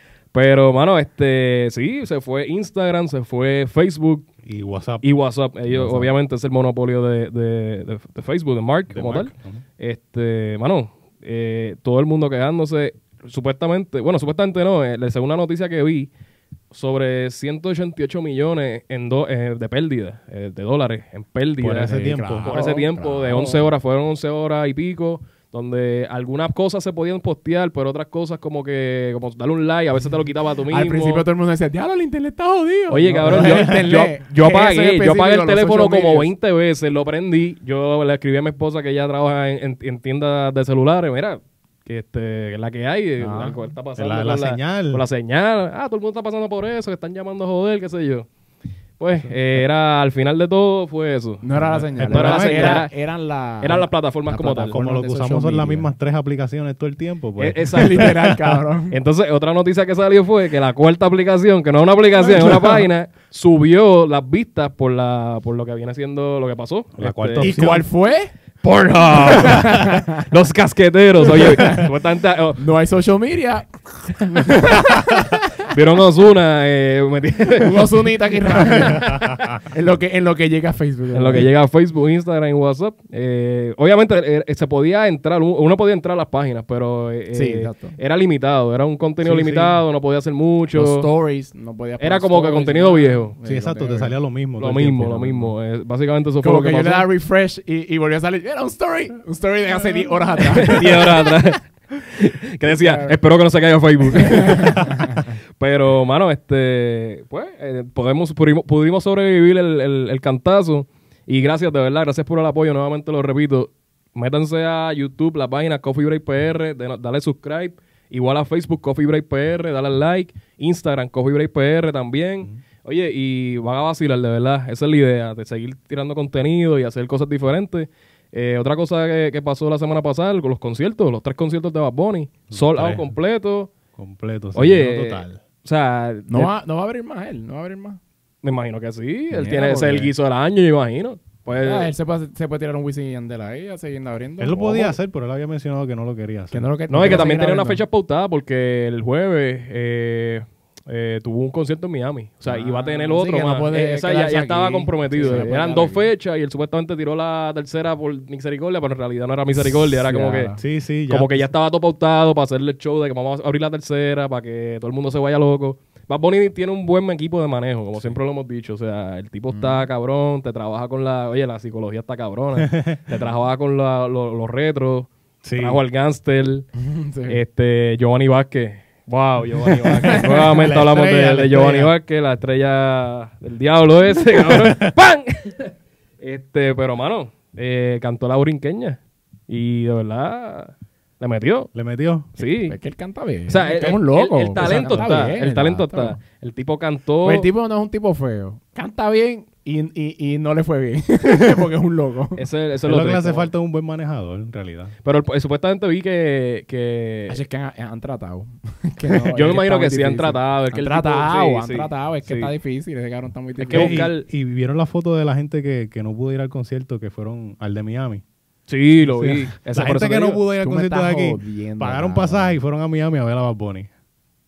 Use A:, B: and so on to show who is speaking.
A: Pero, mano, este, sí, se fue Instagram, se fue Facebook
B: Y WhatsApp.
A: y WhatsApp. Ellos,
B: WhatsApp.
A: obviamente, es el monopolio de, de- de- de Facebook, de Mark,
B: de
A: como
B: Mark.
A: tal.
B: Ajá.
A: Este, mano, eh, todo el mundo quejándose. Supuestamente, bueno, supuestamente no, eh, según una noticia que vi, sobre 188 millones en do- eh, de pérdida, eh, de dólares en pérdida.
B: Por ese
A: Eh,
B: tiempo.
A: por
C: Claro,
A: ese tiempo, de
C: claro.
A: 11 horas, fueron 11 horas y pico, donde algunas cosas se podían postear, pero otras cosas como que, como darle un like, a veces te lo quitaba tú mismo.
C: Al principio todo el mundo decía, diablo, el internet está jodido.
A: Oye,
C: No,
A: cabrón,
C: no,
A: yo,
C: el internet,
A: yo- yo
C: que eso en
A: apagué, yo apagué el
C: específico, los
A: teléfono
C: social
A: como
C: medias.
A: 20 veces, lo prendí. Yo le escribí a mi esposa que ella trabaja en, en- en tiendas de celulares, mira, que este, que la que hay, eh,
C: Ah,
A: algo está pasando
B: la-
A: con
B: la señal.
A: con la señal. Ah, todo el mundo está pasando por eso, que están llamando a joder, qué sé yo. Pues eh, era, al final de todo fue eso.
C: No era la señal.
B: No era la
C: era-
A: señal.
C: eran la-
A: Eran las plataformas
C: las
A: como tal.
C: plataformas
B: Como lo
C: de
B: que
C: social
B: usamos son las
C: media.
B: mismas tres aplicaciones todo el tiempo. Pues.
A: Eh, exacto.
C: Literal, cabrón.
A: Entonces, otra noticia que salió fue que la cuarta aplicación, que no es una aplicación, es una página, subió las vistas por la por lo que viene siendo lo que pasó. Este,
B: La cuarta
C: ¿Y
B: opción.
C: cuál fue?
A: Pornhub. Los casqueteros. Oye, supuestamente, oh,
C: No hay social media.
A: vieron Osuna eh, meti-
C: Hubo sunita aquí rápido. en, lo que, en lo que llega a Facebook.
A: en lo que llega a Facebook, Instagram y WhatsApp. Eh, obviamente eh, se podía entrar, u- uno podía entrar a las páginas, pero eh,
C: Sí,
A: eh,
C: exacto.
A: era limitado, era un contenido
B: Sí, sí.
A: limitado, no podía hacer mucho.
C: Los stories. No podía poner
A: Era como que
C: stories,
A: contenido
C: nada.
A: viejo.
B: sí, exacto, te salía lo mismo. todo
A: Lo
B: el
A: mismo,
B: tiempo.
A: lo mismo. Eh, básicamente eso fue
C: Como
A: lo
C: que
A: que,
C: yo le daba
A: pasó.
C: refresh y, y volvió a salir. Era un story. Un story de hace 10 horas atrás.
A: 10 horas atrás. que decía, espero que no se caiga Facebook. Pero, mano, este, pues, eh, podemos, pudimos, pudimos sobrevivir el, el- el cantazo. Y gracias, de verdad, gracias por el apoyo. Nuevamente lo repito. Métanse a YouTube, la página Coffee Break PR, de- dale subscribe. Igual a Facebook, Coffee Break PR, dale like. Instagram, Coffee Break PR también. Oye, y van a vacilar, de verdad. Esa es la idea, de seguir tirando contenido y hacer cosas diferentes. Eh, otra cosa que, que pasó la semana pasada, con los conciertos, los tres conciertos de Bad Bunny. Sold out
B: tres.
A: completo.
B: Completo. sí,
A: Oye,
B: no total.
A: o sea,
C: Pues No
A: eh,
C: va, no va a abrir más él, no va a abrir más.
A: me imagino que sí. Él
C: Mira,
A: tiene ese es el
C: porque-
A: guiso del año, yo imagino. Pues,
C: Ah, él se puede, se puede tirar un Wisin y Yandel ahí, a seguir abriendo.
B: Él lo podía
C: Ojo,
B: hacer, pero él había mencionado que no lo quería hacer.
C: que no, lo que,
A: no, es que
C: va a
A: también
C: seguir
A: tenía una
C: abriendo.
A: fecha pautada porque el jueves eh, eh, tuvo un concierto en Miami. O sea,
C: Ah,
A: iba a tener
C: sí,
A: otro.
C: que no
A: más.
C: puede
A: Eh, o sea, ya,
C: quedarse
A: ya estaba
C: aquí.
A: comprometido.
C: Sí, sí, no puede
A: Eran
C: quedar
A: dos
C: aquí.
A: fechas y él supuestamente tiró la tercera por misericordia, pero en realidad no era misericordia, era como
C: Sí,
A: que...
C: ahora.
B: Sí, sí.
A: Como que ya estaba todo pautado para hacerle el show de que vamos a abrir la tercera, para que todo el mundo se vaya loco. Bad Bunny tiene un buen equipo de manejo, como siempre lo hemos dicho. O sea, el tipo está cabrón, te trabaja con la... Oye, la psicología está cabrona. te trabaja con la- lo- los retros,
B: Sí.
A: trajo al gángster,
C: Sí.
A: este, Giovanni Vázquez. Wow, Giovanni Vázquez. Nuevamente
B: La
A: hablamos
B: estrella,
A: de,
B: la
A: de Giovanni
B: estrella.
A: Vázquez, la estrella del diablo ese, cabrón. ¡Pam! Este, pero mano, eh, cantó la brinqueña y de verdad le metió.
B: Le metió.
A: Sí.
C: Es que él canta bien.
A: O sea,
C: es
A: el,
C: que es un
A: el-
C: loco.
A: el- el talento
C: O sea, canta
A: está.
C: bien,
A: el talento
C: canta
A: está.
C: bien.
A: El tipo cantó.
C: Pues el tipo no es un tipo feo. Canta bien Y, y, y no le fue bien. porque es un loco.
A: Ese,
B: Es
A: eso es
B: lo que le
A: triste,
B: hace
A: ¿no?
B: falta es un buen manejador, en realidad.
A: Pero el- eh, supuestamente vi que... que
C: Así es que han, eh, han tratado.
A: Eh, Yo me imagino que sí han tratado. Es que
C: han
A: el tipo-
C: tratado,
A: sí,
C: han
A: sí,
C: tratado. Es
A: sí.
C: que está difícil. Ese cabrón está muy
A: que
C: difícil.
A: Hay
B: Y-
A: buscar-
B: Y, vieron la foto de la gente que, que no pudo ir al concierto, que fueron al de Miami.
A: sí, lo vi. Esa
B: la
A: por eso
B: gente
A: te
B: que no
A: digo.
B: pudo ir al
C: Tú me
B: concierto de
C: estás
B: aquí,
C: jodiendo,
B: pagaron
C: cabrón.
B: pasaje y fueron a Miami a ver a Bad Bunny.